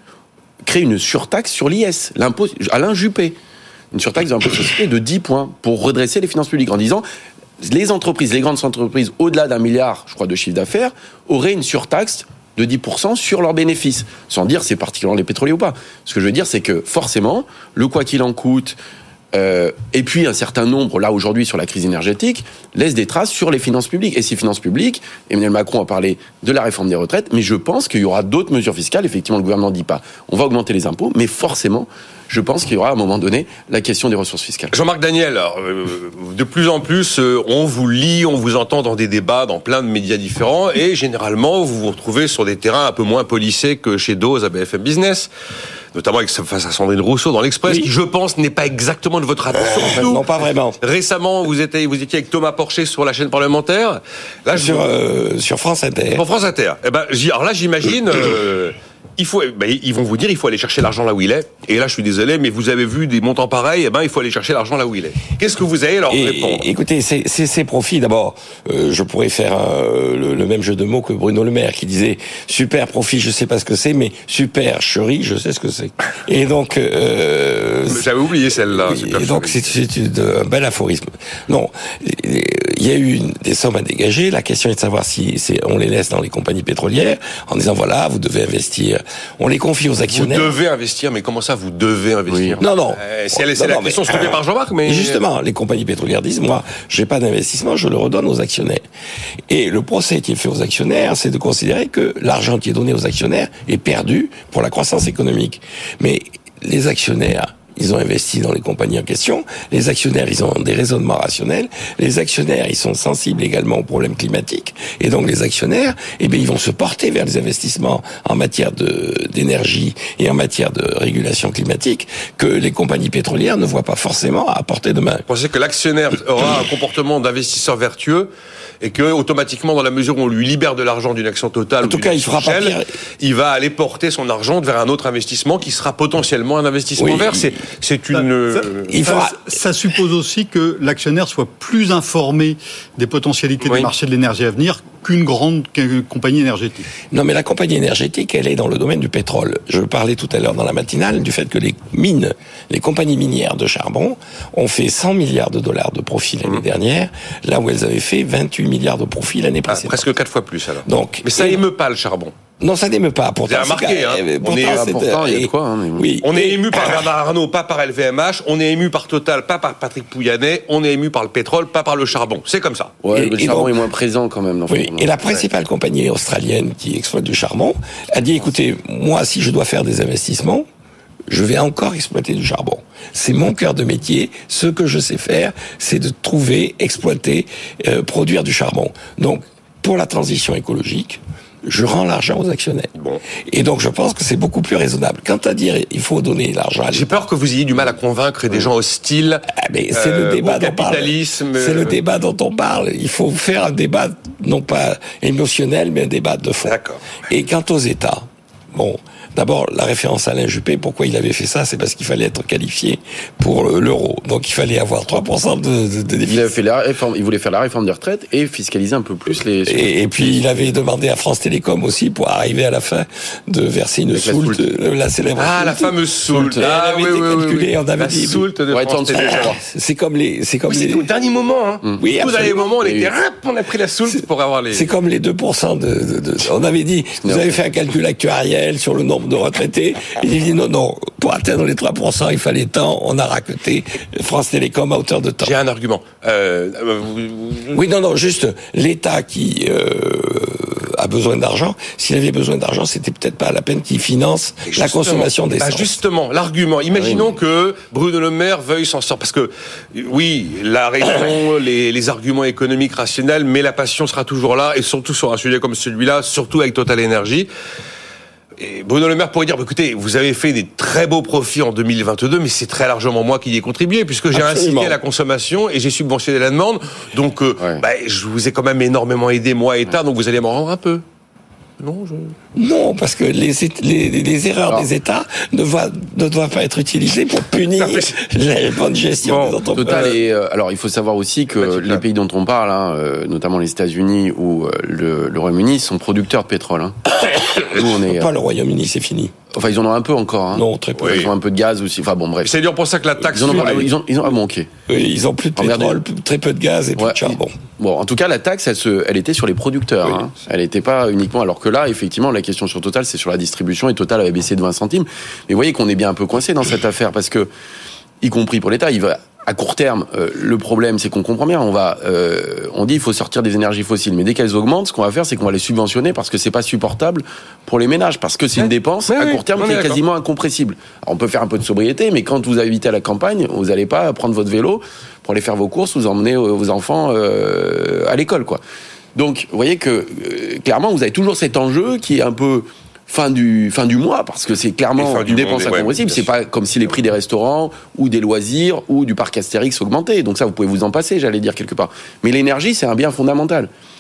crée une surtaxe sur l'IS, l'impôt Alain Juppé, une surtaxe d'impôt sociétés de 10 points pour redresser les finances publiques en disant les entreprises, les grandes entreprises au-delà d'un milliard, je crois, de chiffre d'affaires, auraient une surtaxe de 10% sur leurs bénéfices, sans dire c'est particulièrement les pétroliers ou pas. Ce que je veux dire, c'est que forcément, le quoi qu'il en coûte, euh, et puis un certain nombre, là aujourd'hui sur la crise énergétique, laisse des traces sur les finances publiques. Et ces finances publiques, Emmanuel Macron a parlé de la réforme des retraites, mais je pense qu'il y aura d'autres mesures fiscales. Effectivement, le gouvernement ne dit pas on va augmenter les impôts, mais forcément, je pense qu'il y aura à un moment donné la question des ressources fiscales. Jean-Marc Daniel, euh, de plus en plus, euh, on vous lit, on vous entend dans des débats, dans plein de médias différents, et généralement, vous vous retrouvez sur des terrains un peu moins polissés que chez Dose à BFM Business, notamment avec, face à Sandrine Rousseau dans l'Express, Oui. qui, je pense, n'est pas exactement de votre attention. surtout. Non, pas vraiment. Récemment, vous étiez, vous étiez avec Thomas Porcher sur la chaîne parlementaire. Là, je Sur, euh, sur France Inter. Pour France Inter. Eh ben, alors là, j'imagine, euh, il faut, ben, ils vont vous dire, il faut aller chercher l'argent là où il est. Et là, je suis désolé, mais vous avez vu des montants pareils, eh ben, il faut aller chercher l'argent là où il est. Qu'est-ce que vous allez leur Et- répondre? écoutez, c'est c'est ces profits. D'abord, euh, je pourrais faire euh, le, le même jeu de mots que Bruno Le Maire, qui disait super profit, je sais pas ce que c'est, mais super chérie, je sais ce que c'est. Et donc, euh, J'avais oublié celle-là. et donc c'est une- un bel aphorisme. Non, il y a eu des sommes à dégager. La question est de savoir si on les laisse dans les compagnies pétrolières en disant voilà, vous devez investir. On les confie aux Vous actionnaires. devez investir, mais comment ça, vous devez investir Non, non. Euh, C'est la non, question mais- soulevée par Jean-Marc, mais justement, les compagnies pétrolières disent, moi, j'ai pas d'investissement, je le redonne aux actionnaires. Et le procès qui est fait aux actionnaires, c'est de considérer que l'argent qui est donné aux actionnaires est perdu pour la croissance économique. Mais les actionnaires, ils ont investi dans les compagnies en question. Les actionnaires, ils ont des raisonnements rationnels. Les actionnaires, ils sont sensibles également aux problèmes climatiques. Et donc, les actionnaires, eh bien, ils vont se porter vers les investissements en matière de, d'énergie et en matière de régulation climatique que les compagnies pétrolières ne voient pas forcément à portée de main. Vous pensez que l'actionnaire aura un comportement d'investisseur vertueux et que automatiquement, dans la mesure où on lui libère de l'argent d'une action totale, En ou tout cas, il action fera pas pire. il va aller porter son argent vers un autre investissement qui sera potentiellement un investissement Oui. vert. C'est, c'est une. Ça, euh, Il ça- faudra- ça suppose aussi que l'actionnaire soit plus informé des potentialités Oui. du marché de l'énergie à venir qu'une grande compagnie énergétique. Non, mais la compagnie énergétique, elle est dans le domaine du pétrole. Je parlais tout à l'heure dans la matinale du fait que les mines, les compagnies minières de charbon ont fait 100 milliards de dollars de profit l'année dernière, là où elles avaient fait 28 milliards de profit l'année ah, précédente. presque quatre fois plus alors. Donc, Mais ça émeut pas le charbon. Non, ça n'émeut pas. Pourtant, Vous avez remarqué, hein, euh, on pourtant, est- pourtant, il y a de quoi, hein. Oui. On est ému par Bernard Arnault, pas par LVMH. On est ému par Total, pas par Patrick Pouyanné. On est ému par le pétrole, pas par le charbon. C'est comme ça. Ouais, Et- le et charbon donc- est moins présent quand même. Dans Oui, et la principale compagnie australienne qui exploite du charbon a dit écoutez, moi, si je dois faire des investissements, je vais encore exploiter du charbon. C'est mon cœur de métier. Ce que je sais faire, c'est de trouver, exploiter, euh, produire du charbon. Donc, pour la transition écologique, je rends l'argent aux actionnaires. Bon. Et donc, je pense que c'est beaucoup plus raisonnable. Quant à dire il faut donner l'argent à J'ai peur que vous ayez du mal à convaincre des gens hostiles. ah, mais c'est euh, le débat au dont on parle. capitalisme. C'est le euh, débat dont on parle. Il faut faire un débat non pas émotionnel, mais un débat de fond. D'accord. Et quant aux États, bon, d'abord la référence à Alain Juppé, pourquoi il avait fait ça C'est parce qu'il fallait être qualifié pour le- l'euro. Donc il fallait avoir 3% de, de, de Il, déficit. a fait la réforme, il voulait faire la réforme des retraites et fiscaliser un peu plus les. Et, et puis il avait demandé à France Télécom aussi pour arriver à la fin de verser une la soulte, soulte. euh, la célèbre. Ah, la soulte. fameuse soult. Soult. Ah, avait été calculée, on avait la dit- soult de France Télécom. C'est comme les, c'est comme Oui, les, au dernier moment. Hein. Oui, Tout dernier moment, on Oui, était oui. rap, on a pris la soult pour avoir les. C'est comme les 2% de, de, de- On avait dit, vous avez fait un calcul actuariel sur le nombre de retraités. Il dit non, non, pour atteindre les 3%, il fallait tant, on a raqueté France Télécom à hauteur de temps. J'ai un argument. Euh, Oui, non, non, juste l'État qui euh, a besoin d'argent. S'il avait besoin d'argent, c'était peut-être pas la peine qu'il finance la consommation d'essence. bah justement, l'argument. Imaginons que Bruno Le Maire veuille s'en sortir. Parce que, oui, la raison, les, les arguments économiques rationnels, mais la passion sera toujours là, et surtout sur un sujet comme celui-là, surtout avec Total Energy. Et Bruno Le Maire pourrait dire, bah, écoutez, vous avez fait des très beaux profits en 2022, mais c'est très largement moi qui y ai contribué, puisque j'ai incité la consommation et j'ai subventionné la demande. Donc, euh, Ouais. bah, je vous ai quand même énormément aidé, moi, État, donc vous allez m'en rendre un peu. Non, je... Non, parce que les, les, les erreurs Alors. des États ne, va- ne doivent pas être utilisées pour punir la bonne gestion Bon, des entreprises. Total et euh, alors il faut savoir aussi que les pays dont on parle, hein, euh, notamment les États-Unis ou euh, le, le Royaume-Uni, sont producteurs de pétrole. Hein. Nous on est, Pas le Royaume-Uni, c'est fini. Enfin ils en ont un peu encore. Hein. Non, très peu. Oui. Ils ont un peu de gaz aussi. Enfin bon bref. C'est dire pour ça que la taxe Ils en ont, sur ils ont, ils ont ah bon ok. Oui, ils ont plus de pétrole, très peu de gaz et plus de charbon. Bon, en tout cas, la taxe, elle, se, elle était sur les producteurs. Oui. hein. Elle n'était pas uniquement. Alors que là, effectivement, la question sur Total, c'est sur la distribution et Total avait baissé de 20 centimes. Mais vous voyez qu'on est bien un peu coincé dans cette affaire parce que, y compris pour l'État, il va. À court terme, euh, le problème, c'est qu'on comprend bien. On va, euh, on dit, il faut sortir des énergies fossiles, mais dès qu'elles augmentent, ce qu'on va faire, c'est qu'on va les subventionner parce que c'est pas supportable pour les ménages, parce que c'est une dépense à court terme qui est quasiment incompressible. Alors, on peut faire un peu de sobriété, mais quand vous habitez à la campagne, vous n'allez pas prendre votre vélo pour aller faire vos courses, vous emmener euh, vos enfants euh, à l'école, quoi. Donc, vous voyez que euh, clairement, vous avez toujours cet enjeu qui est un peu fin du fin du mois parce que c'est clairement une dépense monde, incompressible. c'est pas comme si les prix des restaurants ou des loisirs ou du parc Astérix augmentaient. Donc ça, vous pouvez vous en passer, j'allais dire quelque part. Mais l'énergie, c'est un bien fondamental.